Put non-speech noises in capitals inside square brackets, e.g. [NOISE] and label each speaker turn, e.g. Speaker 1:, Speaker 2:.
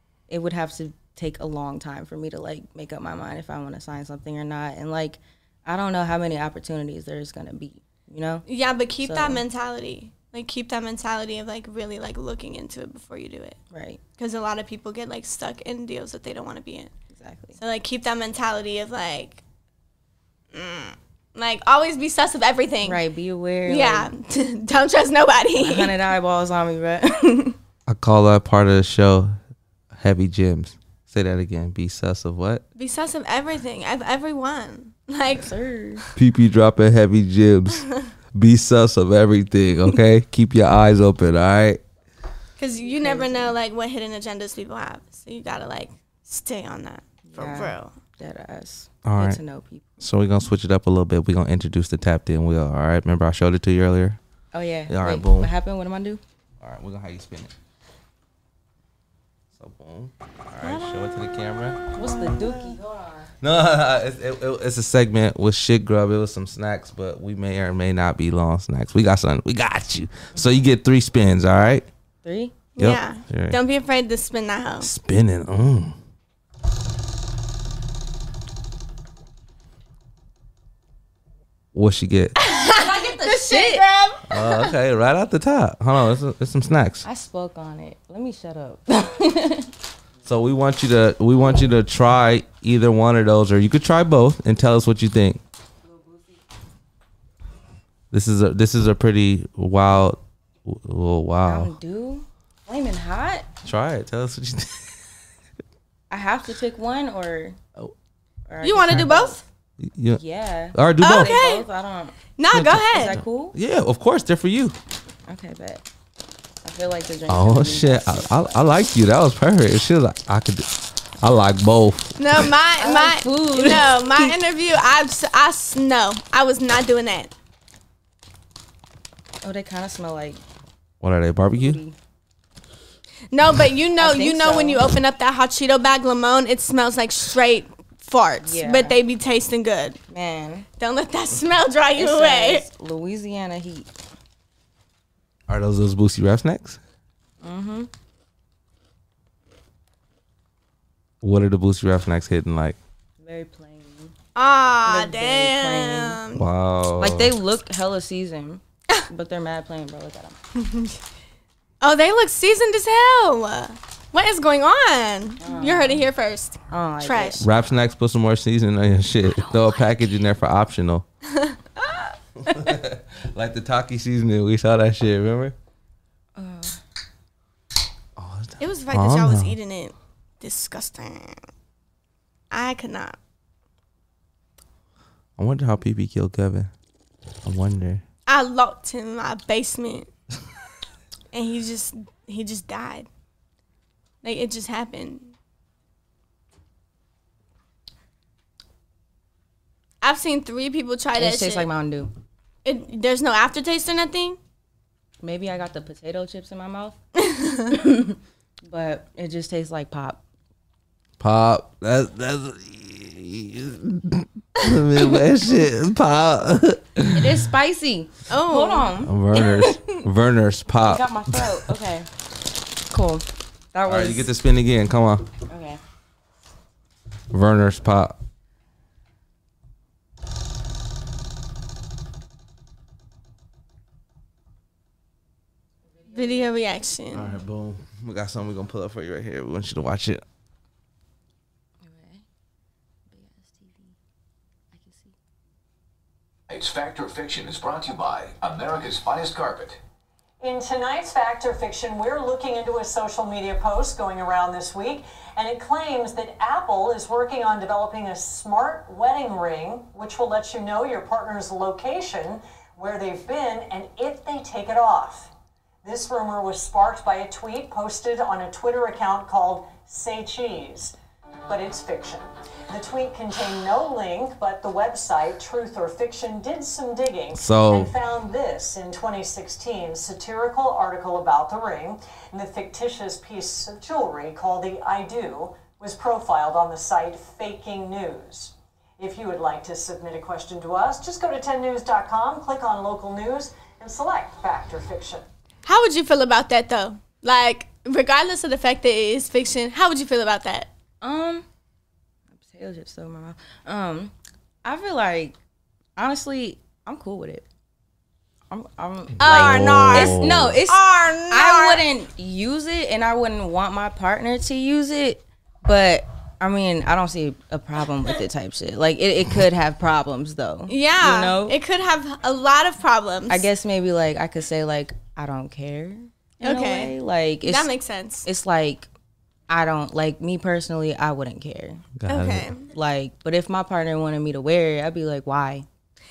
Speaker 1: It would have to take a long time for me to like make up my mind if I want to sign something or not. And like, I don't know how many opportunities there's gonna be. You know?
Speaker 2: yeah, but keep that
Speaker 1: So-
Speaker 2: mentality. Like keep that mentality of like really like looking into it before you do it,
Speaker 1: Right.
Speaker 2: because a lot of people get like stuck in deals that they don't want to be in.
Speaker 1: Exactly.
Speaker 2: So like keep that mentality of like, mm, like always be sus of everything.
Speaker 1: Right. Be aware.
Speaker 2: Yeah. [LAUGHS] Don't trust nobody.
Speaker 1: Hundred eyeballs on me, bro.
Speaker 3: i call that part of the show heavy gems say that again be sus of what
Speaker 2: be sus of everything. Of everyone. Like
Speaker 1: Sir.
Speaker 3: pp dropping
Speaker 1: [LAUGHS]
Speaker 3: heavy gems be sus of everything okay keep your eyes open all right
Speaker 2: because you never know like what hidden agendas people have. So you gotta like stay on that for
Speaker 1: Yeah.
Speaker 2: real.
Speaker 1: Dead ass.
Speaker 3: All
Speaker 1: Get
Speaker 3: right.
Speaker 1: to know people.
Speaker 3: So we're gonna switch it up a little bit. We're gonna introduce the tapped in wheel. All right. Remember I showed it to you earlier?
Speaker 1: Oh yeah.
Speaker 3: Yeah, all right,
Speaker 1: Wait,
Speaker 3: boom.
Speaker 1: What happened? What am I do?
Speaker 3: All right, we're gonna have you spin it. So boom. All right, show it to the camera. [LAUGHS]
Speaker 1: What's the dookie? Hold on.
Speaker 3: No, [LAUGHS] it's, it, it- it's a segment with shit grub. It was some snacks, but we may or may not be long snacks. We got something. We got you. So you get three spins. All right.
Speaker 1: Three.
Speaker 3: Yep.
Speaker 2: Yeah.
Speaker 3: You're right.
Speaker 2: Don't be afraid to spin that hoe.
Speaker 3: Spinning. Mm. What she get?
Speaker 2: shit, Graham.
Speaker 3: Oh, okay, right out the top. Hold on, it's, it's some snacks.
Speaker 1: I spoke on it. Let me shut up.
Speaker 3: So we want you to we want you to try either one of those, or you could try both and tell us what you think. This is a this is a pretty wild. Oh
Speaker 1: [LAUGHS]
Speaker 3: wow!
Speaker 1: Mountain Dew, flaming hot.
Speaker 3: Try it. Tell us what you think. [LAUGHS]
Speaker 1: I have to pick one or.
Speaker 3: Oh.
Speaker 1: or I
Speaker 2: You
Speaker 1: can
Speaker 2: want to
Speaker 1: try
Speaker 2: do
Speaker 1: both?
Speaker 2: both?
Speaker 3: You-
Speaker 1: Yeah.
Speaker 3: All right, do
Speaker 2: Oh,
Speaker 3: both.
Speaker 2: okay.
Speaker 1: Both, I don't.
Speaker 2: Nah, go
Speaker 1: Is
Speaker 2: ahead.
Speaker 1: that cool?
Speaker 3: Yeah, of course they're for you.
Speaker 1: Okay, bet. I feel like the drink.
Speaker 3: Oh shit! I, I, I like you. That was perfect. She was like, I could. do- I like both.
Speaker 2: No, my my
Speaker 1: like food.
Speaker 2: no,
Speaker 1: [LAUGHS]
Speaker 2: my interview. I s- I s- no, I was not doing that.
Speaker 1: Oh, they kind of smell like.
Speaker 3: What are they? Barbecue?
Speaker 1: booty.
Speaker 2: No, but you know,
Speaker 1: I think
Speaker 2: you know when
Speaker 1: so.
Speaker 2: you open up that hot Cheeto bag, Limon, it smells like straight farts,
Speaker 1: Yeah.
Speaker 2: but they be tasting good.
Speaker 1: Man,
Speaker 2: Don't let that [LAUGHS] smell dry you
Speaker 1: it
Speaker 2: away.
Speaker 1: says Louisiana heat.
Speaker 3: Are those those Boosie wrap snacks? Mm-hmm. What are the Boosie wrap snacks hitting like?
Speaker 1: Very plain.
Speaker 2: Ah,
Speaker 1: Look very
Speaker 2: damn.
Speaker 3: Wow.
Speaker 1: Like they look hella [LAUGHS] seasoned, but they're mad plain, bro. Look at them.
Speaker 2: Oh, they look seasoned as hell. What is going on? you heard it here first.
Speaker 1: I don't like
Speaker 2: Trash.
Speaker 1: it.
Speaker 3: Wrap snacks, put some more seasoning on your shit. Throw a package in there for
Speaker 1: [LAUGHS]
Speaker 3: optional. [LAUGHS] like the Taki seasoning, we saw that shit. Remember? Oh, it's
Speaker 2: It was the fact that y'all was
Speaker 3: Wow.
Speaker 2: eating it. Disgusting. I could not.
Speaker 3: I wonder how PP killed Kevin. I wonder.
Speaker 2: I locked him in my
Speaker 1: [LAUGHS]
Speaker 2: basement, and he just he just died. Like it just happened. I've seen three people try
Speaker 1: It
Speaker 2: that
Speaker 1: tastes
Speaker 2: shit.
Speaker 1: like Mountain Dew.
Speaker 2: it, there's no aftertaste or nothing.
Speaker 1: Maybe I got the potato chips in my [LAUGHS] mouth, but it just tastes like pop.
Speaker 3: Pop. That's that's Midwest shit. Pop.
Speaker 1: It is spicy.
Speaker 2: Oh,
Speaker 1: Hold on.
Speaker 3: [LAUGHS] Verner's Verner's
Speaker 1: Got
Speaker 3: pop.
Speaker 1: my throat. Okay. Cool. That was
Speaker 3: All right, you get to spin again. Come on,
Speaker 1: okay.
Speaker 3: Verner's pop.
Speaker 2: video reaction.
Speaker 3: All right, boom. We got something we're gonna pull up for you right here. We want you to watch it.
Speaker 4: Tonight's Fact or Fiction is brought to you by America's Finest Carpet.
Speaker 5: In tonight's Fact or Fiction, we're looking into a social media post going around this week, and it claims that Apple is working on developing a smart wedding ring, which will let you know your partner's location, where they've been, and if they take it off. This rumor was sparked by a tweet posted on a Twitter account called Say Cheese, but it's fiction. The tweet contained no link, but the website Truth or Fiction did some digging
Speaker 3: So-
Speaker 5: and found this in 2016 satirical article about the ring and the fictitious piece of jewelry called the I Do was profiled on the site Faking News. If you would like to submit a question to us, just go to 10news.com, click on local news, and select fact or fiction.
Speaker 2: How would you feel about that though? Like, regardless of the fact that it is fiction, how would you feel about that?
Speaker 1: Um, potato chips still in my mouth. Um, I feel like honestly, I'm cool with it. I'm, I'm
Speaker 2: Arr, nar.
Speaker 1: it's, no, it's
Speaker 2: Arr, nar.
Speaker 1: I wouldn't use it, and I wouldn't want my partner to use it. But I mean, I don't see a problem with it. Type shit. Like it, it could have problems though.
Speaker 2: Yeah,
Speaker 1: you know.
Speaker 2: it could have a lot of problems.
Speaker 1: I guess maybe like I could say like I don't care. In
Speaker 2: Okay.
Speaker 1: okay. A way. Like it's
Speaker 2: that makes sense.
Speaker 1: it's like I don't like me personally. I wouldn't care.
Speaker 3: Got it.
Speaker 2: Okay.
Speaker 1: Like, but if my partner wanted me to wear it, I'd be like, why?